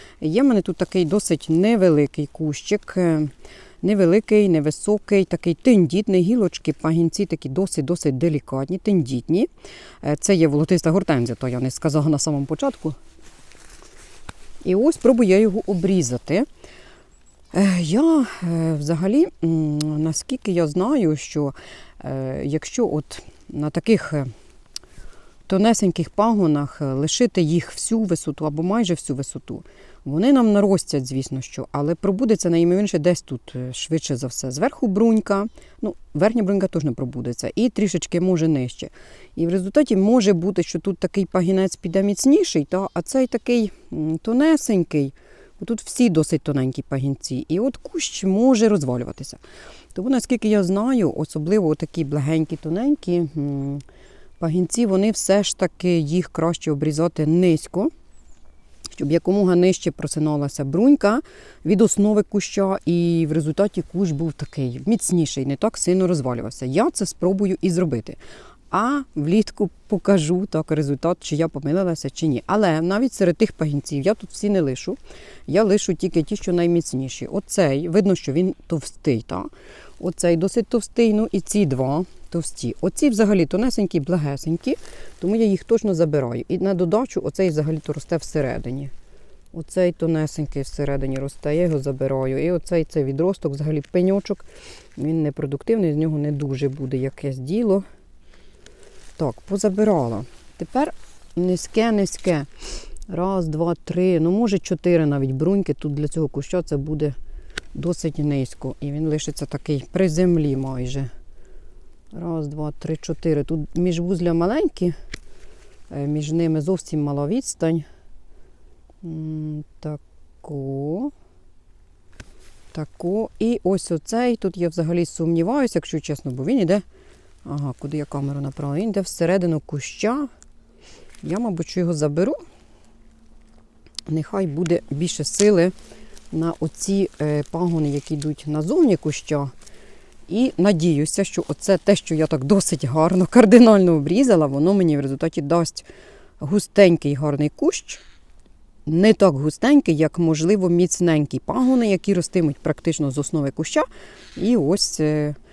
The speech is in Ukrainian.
Є в мене тут такий досить невеликий кущик. е, Невеликий, невисокий, такий тендітний, гілочки, пагінці такі досить-досить делікатні, тендітні. Е, Це є волотиста гортензія, то я не сказала на самому початку. І ось спробую я його обрізати. Е, Я е, взагалі, наскільки я знаю, що е, якщо от на таких тонесеньких пагонах лишити їх всю висоту або майже всю висоту, вони нам наростять, звісно, що, але пробудеться найімовірніше десь тут швидше за все. Зверху брунька, ну, верхня брунька теж не пробудеться, і трішечки може нижче. І в результаті може бути, що тут такий пагінець піде міцніший, та, а цей такий тонесенький. Тут всі досить тоненькі пагінці, і от кущ може розвалюватися. Тому, наскільки я знаю, особливо такі благенькі, тоненькі пагінці, вони все ж таки їх краще обрізати низько, щоб якомога нижче просиналася брунька від основи куща, і в результаті кущ був такий міцніший, не так сильно розвалювався. Я це спробую і зробити. А влітку покажу так результат, чи я помилилася, чи ні. Але навіть серед тих пагінців я тут всі не лишу. Я лишу тільки ті, що найміцніші. Оцей, видно, що він товстий. Та? Оцей досить товстий, ну і ці два товсті. Оці взагалі тонесенькі, благесенькі, тому я їх точно забираю. І на додачу оцей взагалі то росте всередині. Оцей тонесенький всередині росте, я його забираю. І оцей цей відросток, взагалі пеньочок, він непродуктивний, з нього не дуже буде якесь діло. Так, позабирала. Тепер низьке-низьке. Раз, два, три, ну може чотири навіть бруньки. Тут для цього куща це буде досить низько. І він лишиться такий при землі майже. Раз, два, три, чотири. Тут міжвузля маленькі, е, між ними зовсім мала відстань. М, Тако. Тако. І ось оцей. Тут я взагалі сумніваюся, якщо чесно, бо він іде. Ага, куди я камеру направила? Він йде всередину куща. Я, мабуть, його заберу. Нехай буде більше сили на оці е, пагони, які йдуть назовні куща. І надіюся, що оце те, що я так досить гарно, кардинально обрізала, воно мені в результаті дасть густенький гарний кущ. Не так густенький, як, можливо, міцненькі пагони, які ростимуть практично з основи куща. І ось е,